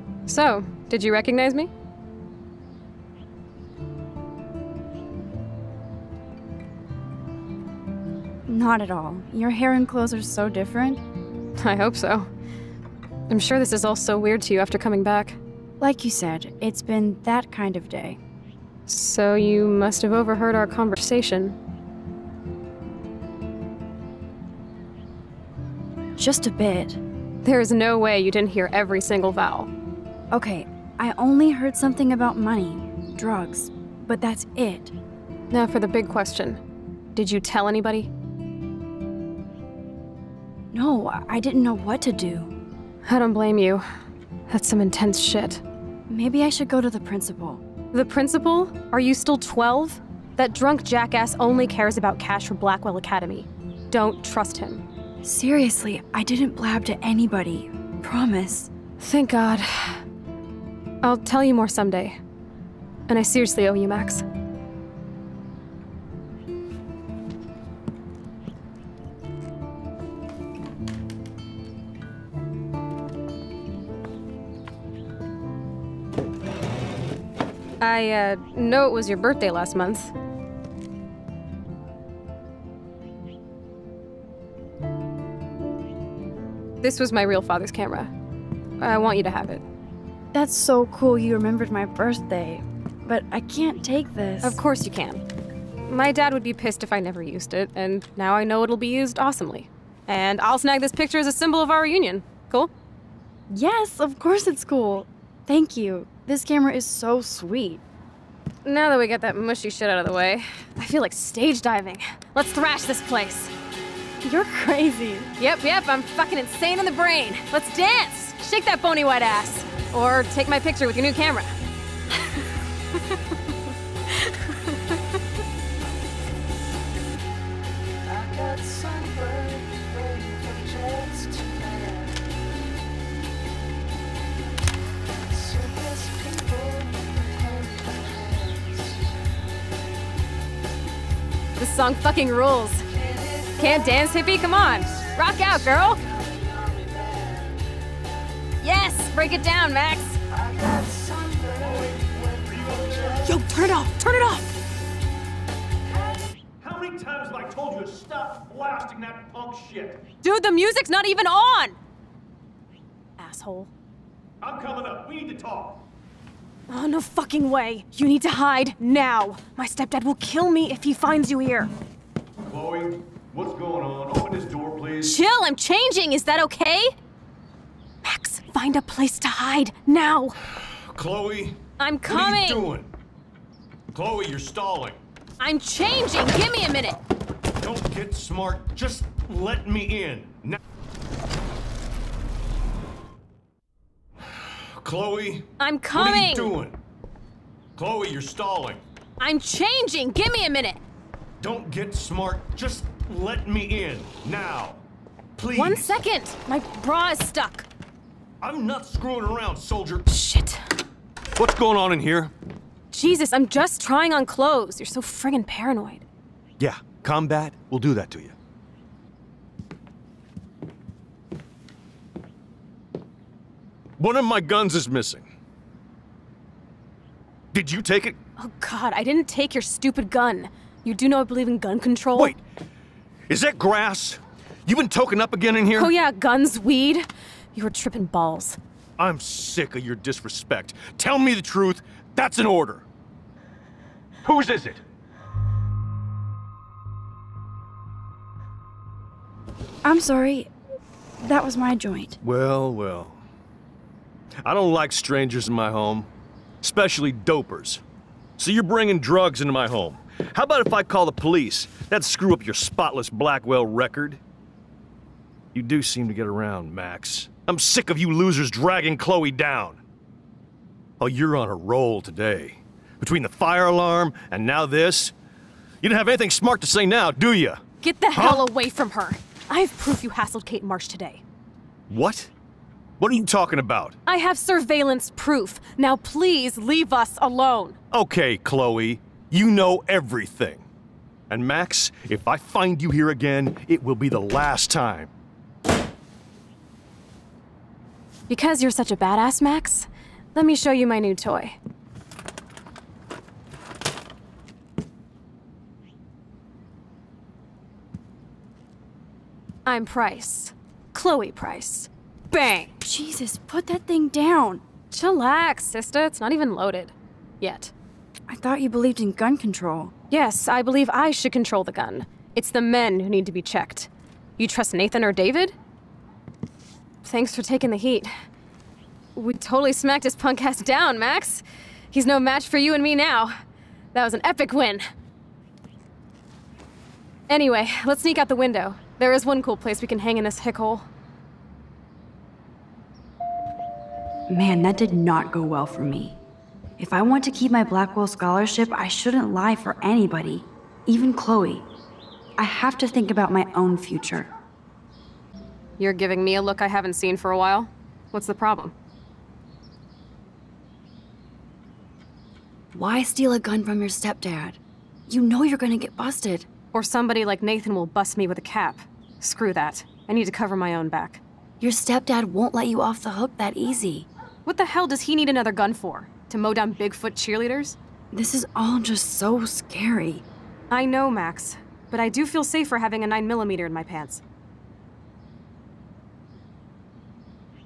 So, did you recognize me? Not at all. Your hair and clothes are so different. I hope so. I'm sure this is all so weird to you after coming back. Like you said, it's been that kind of day. So you must have overheard our conversation. Just a bit. There is no way you didn't hear every single vowel. Okay, I only heard something about money, drugs, but that's it. Now for the big question. Did you tell anybody? No, I didn't know what to do. I don't blame you. That's some intense shit. Maybe I should go to the principal. The principal? Are you still 12? That drunk jackass only cares about cash for Blackwell Academy. Don't trust him. Seriously, I didn't blab to anybody. Promise. Thank God. I'll tell you more someday. And I seriously owe you, Max. I, uh, know it was your birthday last month. This was my real father's camera. I want you to have it. That's so cool you remembered my birthday. But I can't take this. Of course you can. My dad would be pissed if I never used it, and now I know it'll be used awesomely. And I'll snag this picture as a symbol of our reunion. Cool? Yes, of course it's cool. Thank you. This camera is so sweet. Now that we got that mushy shit out of the way, I feel like stage diving. Let's thrash this place. You're crazy. Yep, yep, I'm fucking insane in the brain. Let's dance! Shake that bony white ass. Or take my picture with your new camera. This song fucking rules. Can't dance, hippie? Come on. Rock out, girl. Yes, break it down, Max. Yo, turn it off. Turn it off. How many times have I told you to stop blasting that punk shit? Dude, the music's not even on. Asshole. I'm coming up. up. We need to talk. Oh, no fucking way. You need to hide now. My stepdad will kill me if he finds you here. Chloe, what's going on? Open this door, please. Chill, I'm changing. Is that okay? Max, find a place to hide now. Chloe. I'm coming. What are you doing? Chloe, you're stalling. I'm changing. Give me a minute. Don't get smart. Just let me in. Now. Chloe. I'm coming! What are you doing? Chloe, you're stalling. I'm changing. Give me a minute. Don't get smart. Just let me in. Now. Please. One second. My bra is stuck. I'm not screwing around, soldier. Shit. What's going on in here? Jesus, I'm just trying on clothes. You're so friggin' paranoid. Yeah, combat will do that to you. One of my guns is missing. Did you take it? Oh god, I didn't take your stupid gun. You do know I believe in gun control? Wait, is that grass? You been token up again in here? Oh yeah, guns, weed. You were tripping balls. I'm sick of your disrespect. Tell me the truth. That's an order. Whose is it? I'm sorry. That was my joint. Well, well. I don't like strangers in my home, especially dopers. So you're bringing drugs into my home. How about if I call the police? That'd screw up your spotless Blackwell record. You do seem to get around, Max. I'm sick of you losers dragging Chloe down. Oh, you're on a roll today. Between the fire alarm and now this. You don't have anything smart to say now, do you? Get the hell away from her. I have proof you hassled Kate Marsh today. What? What are you talking about? I have surveillance proof. Now please leave us alone. Okay, Chloe, you know everything. And Max, if I find you here again, it will be the last time. Because you're such a badass, Max, let me show you my new toy. I'm Price. Chloe Price. Bang! Jesus, put that thing down. Chillax, sister. It's not even loaded. Yet. I thought you believed in gun control. Yes, I believe I should control the gun. It's the men who need to be checked. You trust Nathan or David? Thanks for taking the heat. We totally smacked his punk ass down, Max. He's no match for you and me now. That was an epic win. Anyway, let's sneak out the window. There is one cool place we can hang in this hick hole. Man, that did not go well for me. If I want to keep my Blackwell scholarship, I shouldn't lie for anybody, even Chloe. I have to think about my own future. You're giving me a look I haven't seen for a while. What's the problem? Why steal a gun from your stepdad? You know you're gonna get busted. Or somebody like Nathan will bust me with a cap. Screw that. I need to cover my own back. Your stepdad won't let you off the hook that easy. What the hell does he need another gun for? To mow down Bigfoot cheerleaders? This is all just so scary. I know, Max. But I do feel safer having a 9mm in my pants.